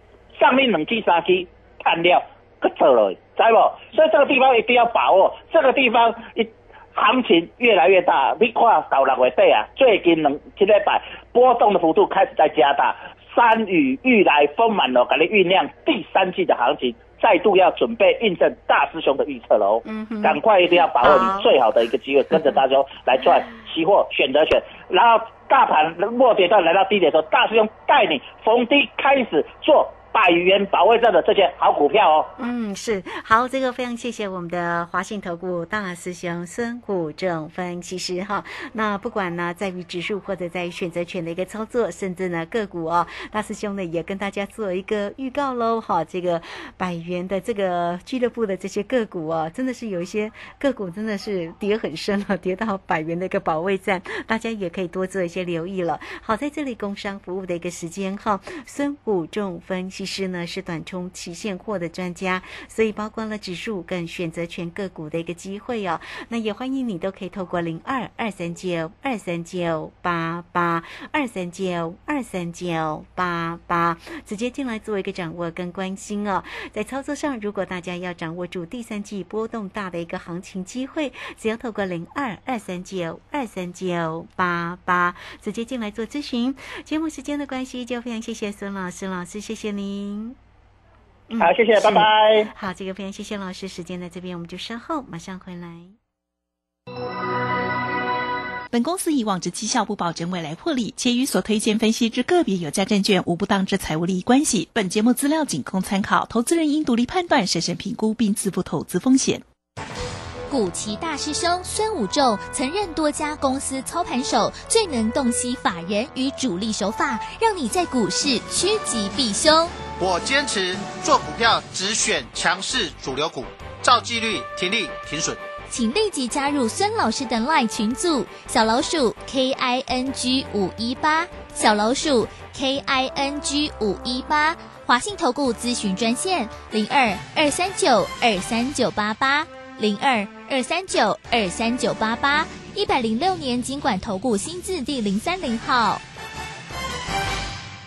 上面两期三期探了，去做了，知不？所以这个地方一定要把握，这个地方一行情越来越大，你看到六月底啊，最近两一礼拜波动的幅度开始在加大，山雨欲来风满楼，给你酝酿第三季的行情。再度要准备印证大师兄的预测喽，赶快一定要把握你最好的一个机会，跟着大师兄来赚期货选择权，然后大盘末跌段来到低点的时候，大师兄带你逢低开始做百元保卫战的这些好股票哦。嗯，是好，这个非常谢谢我们的华信投顾大师兄孙虎正分析师哈。那不管呢在于指数或者在于选择权的一个操作，甚至呢个股哦，大师兄呢也跟大家做一个预告喽哈。这个百元的这个俱乐部的这些个股哦，真的是有一些个股真的是跌很深了，跌到百元的一个保卫战，大家也可以多做一些留意了。好，在这里工商服务的一个时间哈，孙虎正分析师呢是短冲期现货的专家，所以包括了指数跟选择权个股的一个机会哦。那也欢迎你都可以透过零二二三九二三九八八二三九二三九八八直接进来做一个掌握跟关心哦。在操作上，如果大家要掌握住第三季波动大的一个行情机会，只要透过零二二三九二三九八八直接进来做咨询。节目时间的关系，就非常谢谢孙老师，老师谢谢你您。嗯好，谢谢，拜拜。好，这个非常谢谢老师，时间在这边，我们就稍后马上回来。本公司以往之绩效不保证未来获利，且与所推荐分析之个别有价证券无不当之财务利益关系。本节目资料仅供参考，投资人应独立判断、审慎评估并自负投资风险。古奇大师兄孙武仲曾任多家公司操盘手，最能洞悉法人与主力手法，让你在股市趋吉避凶。我坚持做股票只选强势主流股，照纪律、停利、停损。请立即加入孙老师的 LINE 群组，小老鼠 K I N G 五一八，小老鼠 K I N G 五一八，华信投顾咨询专线零二二三九二三九八八零二二三九二三九八八，一百零六年经管投顾新字第零三零号。